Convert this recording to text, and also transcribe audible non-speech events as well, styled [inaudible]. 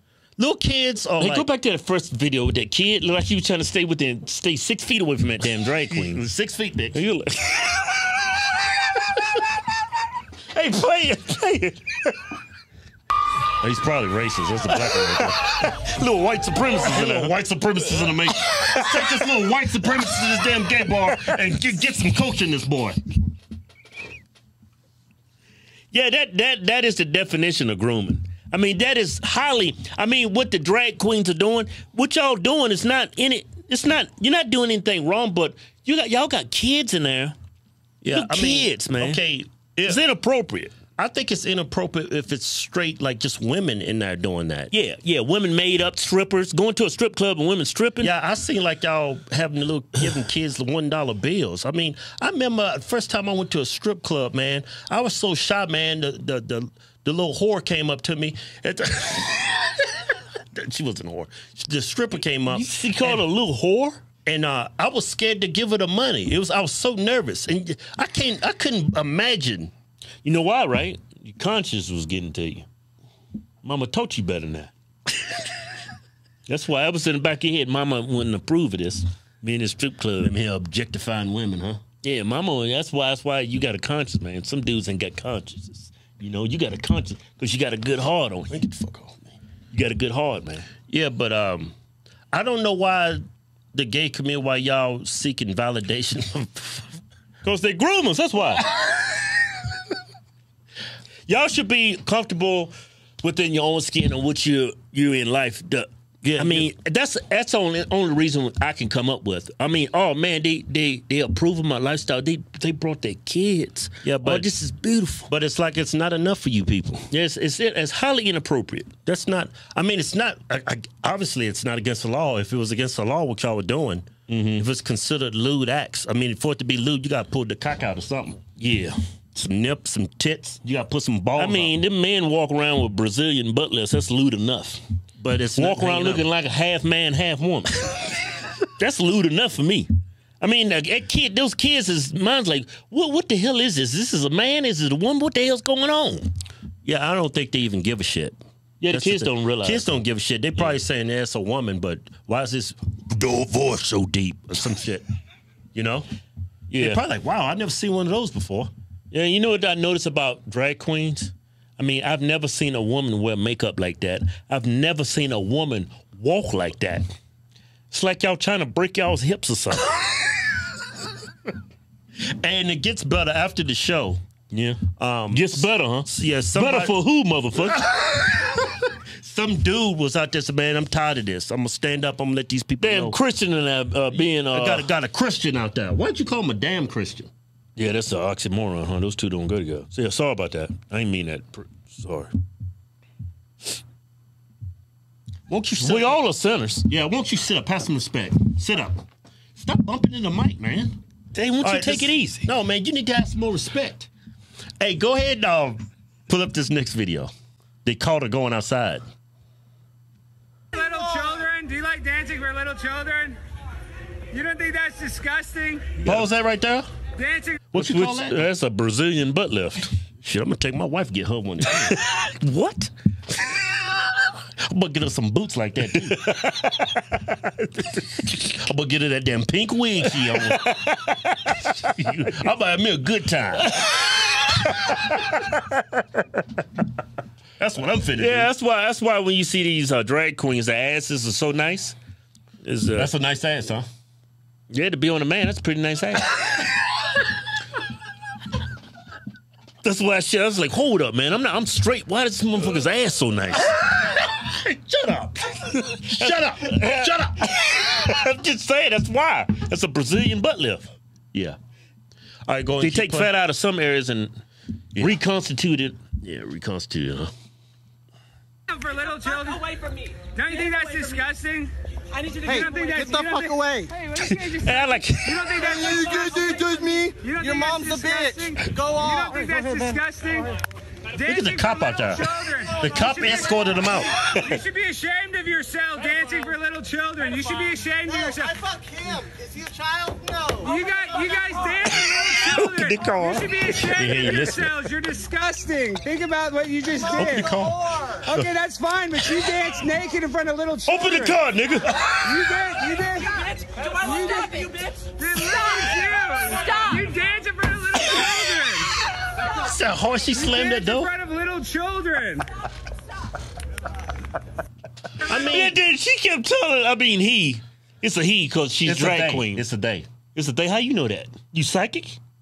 little kids are Hey, like go back to that first video with that kid. Look like he was trying to stay within, stay six feet away from that damn drag [laughs] queen. six feet big. You look- hey, play it, play it. Oh, he's probably racist. That's a black one. Right [laughs] Little white supremacists in little there. white supremacists in the making. Take this little white supremacist to this damn gay bar and get, get some coach in this boy. Yeah, that that that is the definition of grooming. I mean, that is highly. I mean, what the drag queens are doing, what y'all doing is not in it. It's not. You're not doing anything wrong, but you got y'all got kids in there. Yeah, Little kids, man. Okay, It's inappropriate. I think it's inappropriate if it's straight, like just women in there doing that. Yeah, yeah. Women made up strippers going to a strip club and women stripping. Yeah, I seen like y'all having the little giving kids the one dollar bills. I mean, I remember the first time I went to a strip club, man. I was so shy, man. The the the, the little whore came up to me. At the [laughs] she wasn't a whore. The stripper came up. She called a little whore. and uh, I was scared to give her the money. It was I was so nervous, and I can't I couldn't imagine. You know why, right? Your conscience was getting to you. Mama taught you better than that. [laughs] That's why I was in the back of your head. Mama wouldn't approve of this. Being in a strip club. Them here objectifying women, huh? Yeah, mama. That's why. That's why you got a conscience, man. Some dudes ain't got consciences. You know, you got a conscience because you got a good heart on you. Get the fuck off me. You got a good heart, man. Yeah, but um, I don't know why the gay community, why y'all seeking validation. Because [laughs] they groom us. That's why. [laughs] y'all should be comfortable within your own skin and what you you're in life. The, yeah, I mean yeah. that's that's the only only reason I can come up with. I mean, oh man, they they they approve of my lifestyle. They they brought their kids. Yeah, but oh, this is beautiful. But it's like it's not enough for you people. Yes, it's it's highly inappropriate. That's not. I mean, it's not. I, I, obviously, it's not against the law. If it was against the law, what y'all were doing, mm-hmm. if it's considered lewd acts, I mean, for it to be lewd, you got to pull the cock out or something. Yeah some nips, some tits. You got to put some balls. I mean, them men walk around with Brazilian butt lifts. That's lewd enough but it's walk around looking up. like a half man, half woman. [laughs] That's lewd enough for me. I mean, that kid, those kids, is mine's like, what? What the hell is this? This is a man? Is it a woman? What the hell's going on? Yeah, I don't think they even give a shit. Yeah, the kids the don't realize. Kids don't give a shit. They probably yeah. saying that's a woman, but why is this voice so deep or some shit? You know? Yeah. They're probably like, wow, I never seen one of those before. Yeah, you know what I notice about drag queens? I mean, I've never seen a woman wear makeup like that. I've never seen a woman walk like that. It's like y'all trying to break y'all's hips or something. [laughs] and it gets better after the show. Yeah. Um, gets better, huh? Yeah. Somebody, better for who, motherfucker? [laughs] some dude was out there saying, "Man, I'm tired of this. I'm gonna stand up. I'm gonna let these people damn know." Christian and uh, being. Uh, I got a, got a Christian out there. Why'd you call him a damn Christian? Yeah, that's an oxymoron, huh? Those two don't go together. So, yeah, sorry about that. I didn't mean that. Sorry. Won't you sit We all are sinners. Yeah, won't you sit up? Pass some respect. Sit up. Stop bumping in the mic, man. Hey, won't all you right, take it easy? No, man, you need to have some more respect. Hey, go ahead and uh, pull up this next video. They caught her going outside. Little children, do you like dancing for little children? You don't think that's disgusting? Pause that right there. Dancing. What you call that? That's a Brazilian butt lift. Shit, I'm gonna take my wife get her one. [laughs] what? I'm gonna get her some boots like that too. I'm gonna get her that damn pink wig she on. I'm gonna have me a good time. that's what I'm finna yeah, that's why. That's why when you see these uh, drag queens, the asses are so nice. Is uh, that's a nice ass, huh? Yeah, to be on a man, that's a pretty nice ass. [laughs] that's why I, shit, I was like, hold up, man. I'm not. I'm straight. Why is this motherfucker's ass so nice? [laughs] [laughs] Shut up! Shut up! Shut [laughs] up! I'm just saying. That's why. That's a Brazilian butt lift. Yeah. All right, go. They take fat out of some areas and yeah. reconstitute it. Yeah, reconstitute it. Huh? For little children. Away from me. Don't you think that's disgusting? I need you to hey, get, get the fuck think, away. Hey, what you just hey, I like. You don't think that's you do, do, do me. You Your mom's a bitch. Go on. You don't think that's disgusting? Look at the cop out there. Children. The cop escorted him out. you should be ashamed of yourself dancing for little children. You should be ashamed of yourself. I fuck him. Is he a child? No. You got you guys dance for little children. You should be ashamed yeah, of yourselves. You're disgusting. Think about what you just Open did. the car. Okay, that's fine, but you danced naked in front of little children. Open the car, nigga. You did. You did. Bitch, do I look you did. you, bitch? Dude, Stop. Stop. You dance in front of little children. That's how hard she slammed that door. In front of little children. I mean, yeah, dude, she kept telling. I mean, he. It's a he because she's it's drag queen. It's a day. It's a day. How you know that? You psychic?